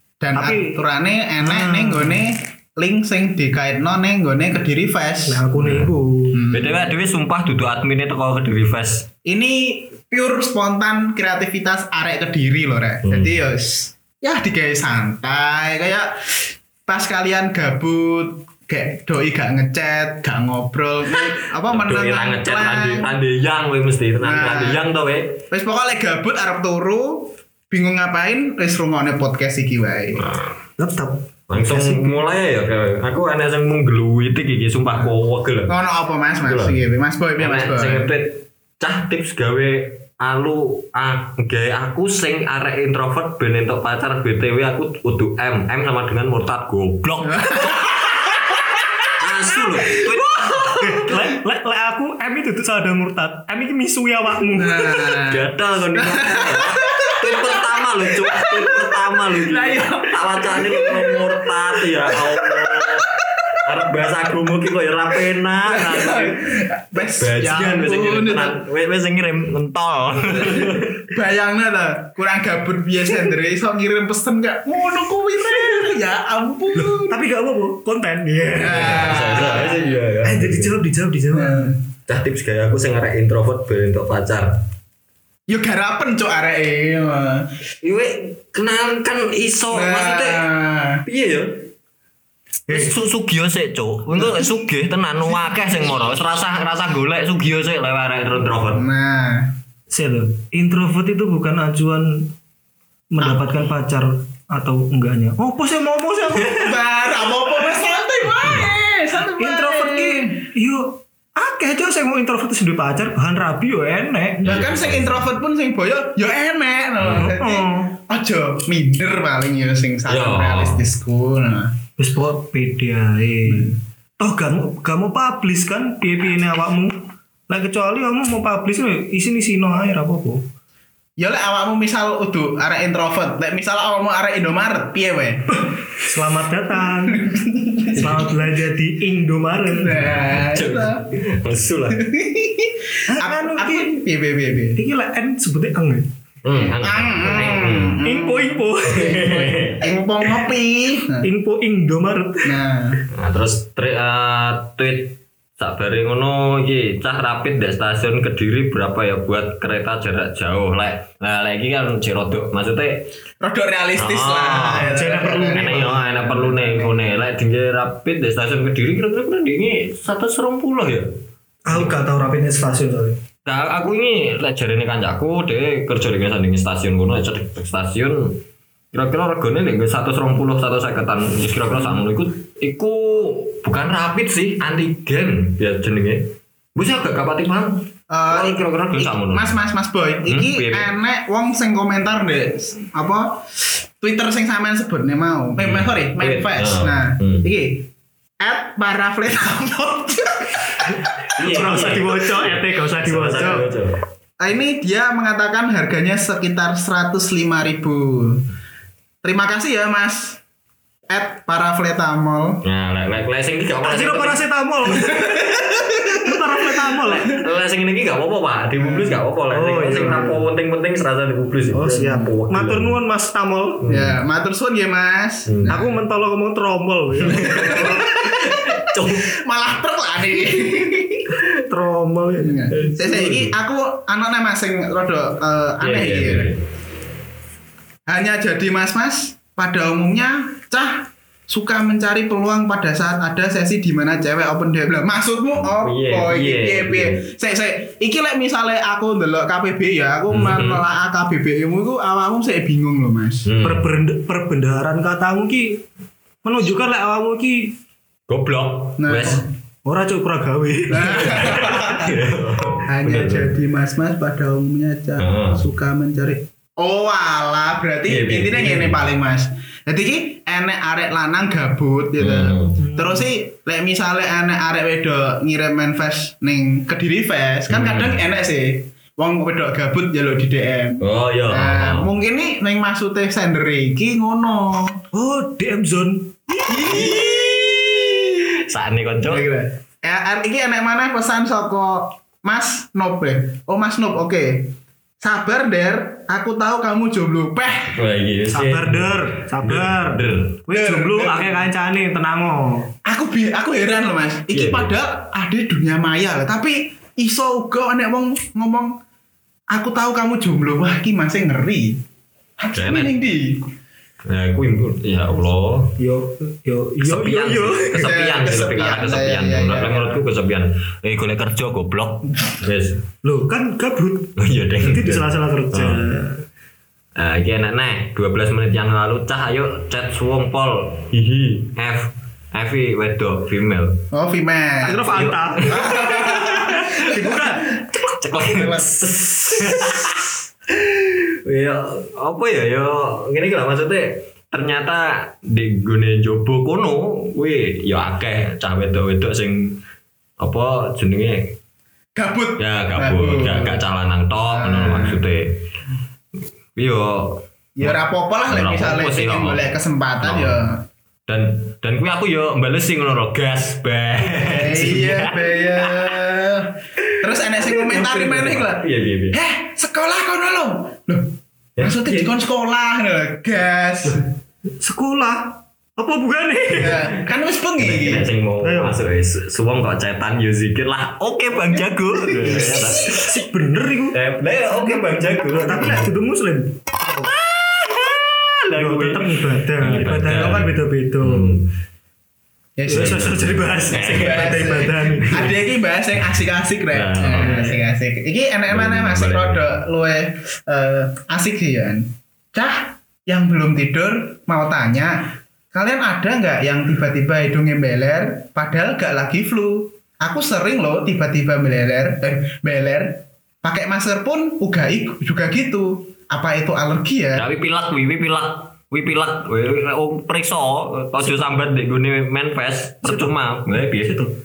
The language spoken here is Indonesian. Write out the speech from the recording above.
Dan Tapi- aturane enek ning nggone link sing dikaitno ning nggone Kediri Fest. Nek akun iku. BTW Dewi sumpah duduk adminnya teko ke Dewi Fest. Hmm. Ini pure spontan kreativitas arek Kediri lho rek. Jadi ya ya digawe santai kayak pas kalian gabut kayak doi gak ngechat gak ngobrol apa menang Doi ra ngechat ngeklan. tadi tadi yang kowe mesti tenang Nah. tadi yang to we. wis pokoknya lek gabut arep turu bingung ngapain wis rungokne podcast iki wae tetap Langsung mulai ya kayak aku ana sing menggeluwiti iki sumpah kowe wegel. ngono apa mas mas Gila. Iya, mas boy Oh, iya, mas Ana Sing boy ngetweet cah tips gawe alu ah, gawe aku sing arek introvert ben entuk pacar BTW aku kudu M. M sama dengan murtad goblok. Asu lho. lek lek lek aku M itu tuh sadar murtad M ini ya, misui awakmu Nah. Gatal kon iki. Tweet pertama lho, cuk. Tweet pertama lho. Lah, iya. Tak wacane kok murtad ya Allah. Arep bahasa agama ki kok ya ora penak. Wes, Bajian wis ya ngirim ampun, tenan. Wis wis ngirim mentol. Bayangna ta, kurang gabut biasa Andre iso ngirim pesen gak ngono kuwi Re. Ya ampun. tapi gak apa-apa konten ya Bisa-bisa sih, iya, iya. eh jadi dijawab dijawab dijawab Cah tips gaya aku sing arek introvert ben entuk pacar. Yo garapan cok areke. Iwe kenalkan Oh, iso maksudnya Nah. piye ya? Wis Eh, su sugih sik, Cuk. Engko sugih tenan akeh sing moro. Serasa ngerasa golek sugih sik lewat arek introvert. Nah. Saya loh, introvert itu bukan acuan mendapatkan pacar atau enggaknya. Oh, pos mau pos mau. Bar apa-apa wes santai wae. Santai wae. introvert ki, yo, akeh aja saya mau introvert itu sendiri pacar, bahan rabi yo enek. Bahkan sing introvert pun sing boyo ya yo enek no. Dadi aja minder paling yo sing Yo. sangat realistis ku. Nah. Wis pokok pede ae. Toh kamu kamu publish kan piye-piye awakmu. Lah kecuali kamu mau publish lho, isin-isino ae ra apa-apa. Ya lek awakmu misal udu arek introvert, lek misal awakmu arek Indomaret, piye wae? Selamat datang. Selamat belanja di Indomaret. Nah, itu lah. Lesu lah. aku Anu aku ki, piye piye piye piye. iki lah N sebutnya eng. ya? Hmm, kan. Mm. Impo impo. Yang mau ngopi. Info Indomaret. Nah, Nah, terus tri, eh, tweet tak bari ngono iki cah rapid dari stasiun Kediri berapa ya buat kereta jarak jauh lek. Nah, lek iki kan jek rodok maksudnya rada realistis Ah, lah. Nah, jadi perlu enak ya enak perlu nih ngene. Lek di rapid dari stasiun Kediri kira-kira kurang ini 120 ya. Aku gak tau rapidnya stasiun soalnya. Nah, aku ini lek jarene kancaku dhewe kerja di sandingi stasiun kono lek cedek stasiun kira-kira regane lek nggo 120 150-an ya kira-kira sakmono iku iku bukan rapid sih antigen ya jenenge. Wis agak kapati paham. Eh, Uh, kira-kira regane Iki- sakmono. Mas mas mas boy, iki Hmm, piye, piye? enek wong sing komentar deh apa Twitter sing sampean sebutne mau. Eh, mas, sorry, manifest. Tweet, Nah, hmm. iki at para Iya, Gak usah iya. diwocok, ete gak usah diwocok. Sama-sama diwocok. Nah, ini dia mengatakan harganya sekitar 105.000. Terima kasih ya, Mas. At para fletamol. Nah, lek lek lek sing iki gak apa-apa. Anjir lo paracetamol. Lo paracetamol ya? Lah sing ini gak apa-apa, Pak. Dipublis gak apa-apa. Lah sing Oh, iya. Oh, sing apa penting-penting serasa dipublis. Matur nuwun Mas Tamol. Ya, matur suwun ya, Mas. Hmm. Aku mentolo ngomong tromol. ya. Malah truk lah nih. Tromol. ya. Iya. Saya saya ini aku anaknya Mas sing rada eh, aneh Iya, iki. iya, iya. Hanya jadi mas-mas pada umumnya cah suka mencari peluang pada saat ada sesi di mana cewek open DM. Lah, Maksudmu opo Piye, iki piye, piye piye? piye. Sik sik iki lek misale aku ndelok KBB ya, aku menelaah KBB mu iku awakmu sik bingung loh Mas. Hmm. Perbend- Perbendaharaan katamu ki menunjukkan lah awakmu ki Goblok. Nah. Wes. ora cuk ora gawe. Bener, Hanya jadi mas-mas pada umumnya cah Heeh. suka mencari. Oh alah berarti Iya, iya, intinya iya. gini paling mas. Jadi ki enek arek lanang gabut gitu. Hmm. Terus sih lek misalnya enek arek wedok ngirim manifest ning kediri fest kan Hmm. kadang enek sih. Wong wedok gabut jalur di DM. Oh iya. Nah, mungkin nih neng maksudnya sender iki ngono. Oh, DM zone. Saat nih konco. Ya, an- iki enek mana pesan soko Mas Nob ya? Oh Mas Nob, oke. Sabar der, aku tahu kamu jomblo. Peh. Wah, iya, sih. Sabar der, sabar. Der. Wih jomblo akeh kancane tenango. Aku bi aku heran loh Mas. Iki Iya, iya. padahal ada dunia maya lah, tapi iso uga enek wong ngomong aku tahu kamu jomblo. Wah, iki Mas ngeri. Hati Jangan. ning ndi? Ya, aku impul. Ya Allah. Yo yo yo yo Kesepian, yo. sih. kesepian, Kesepian, sih lebih karena kesepian, kesepian. iya, iya, Menurut- iya. Menurutku kesepian. Eh, golek kerja goblok. Yes. Loh kan gabut. Oh iya deh. Nanti di sela-sela kerja. Hmm. Ah, iki enak nih. 12 menit yang lalu cah ayo chat suwung pol. Hihi. F. Evi wedok female. Oh, Tak Vime. kira Fanta. Bukan. Cek lagi. Ya, apa ya ya ngene iki lah maksudnya ternyata di gone jobo kono kuwi ya akeh cah wedok-wedok sing apa jenenge Gabut. ya gabut gak gak cah lanang Ah. tok ngono lho maksudnya Iya, yo Ya ora apa-apa lah Ora lek misale apa-apa sih, ya. pengen ora. golek kesempatan Ora. ya. dan dan kuwi aku yo mbales sing ngono lho gas Eh, bes Iya, be, ya. Terus enek sing komentari meneh lah. iya iya iya Heh, sekolah kono lho. Loh, maksudnya dikon sekolah ngono lho, gas. Sekolah. Apa bukan nih? Ya, kan wis bengi. Nek sing mau Ayo. masuk eh, su- suwong kok cetan yo zikir lah oke bang jago Ya, ya, tak. Si bener iku. eh ya, le, oke bang jago Tapi nek duduk gitu. muslim. lah Yo kuwi. tetep ibadah. Ibadah. Ibadah itu kan beda-beda. Hmm. Ya, Yo sih. iso jadi bahas sing ibadah ibadah nih. Ada iki bahas yang asik-asik rek. Nah. Nah, Asik-asik. Iki enak mana masih Boleh. rodok luwe eh, asik sih ya. Cah yang belum tidur mau tanya, kalian ada nggak yang tiba-tiba hidungnya beler padahal gak lagi flu? Aku sering loh tiba-tiba beler, eh, beler. Pakai masker pun uga ik- juga gitu. Apa itu alergi ya? Tapi pilak kuwi, kuwi pilak. Kuwi pilak. Kuwi- Oh, periksa aja sambat ndek gone Menfest percuma. Lah biasa tuh.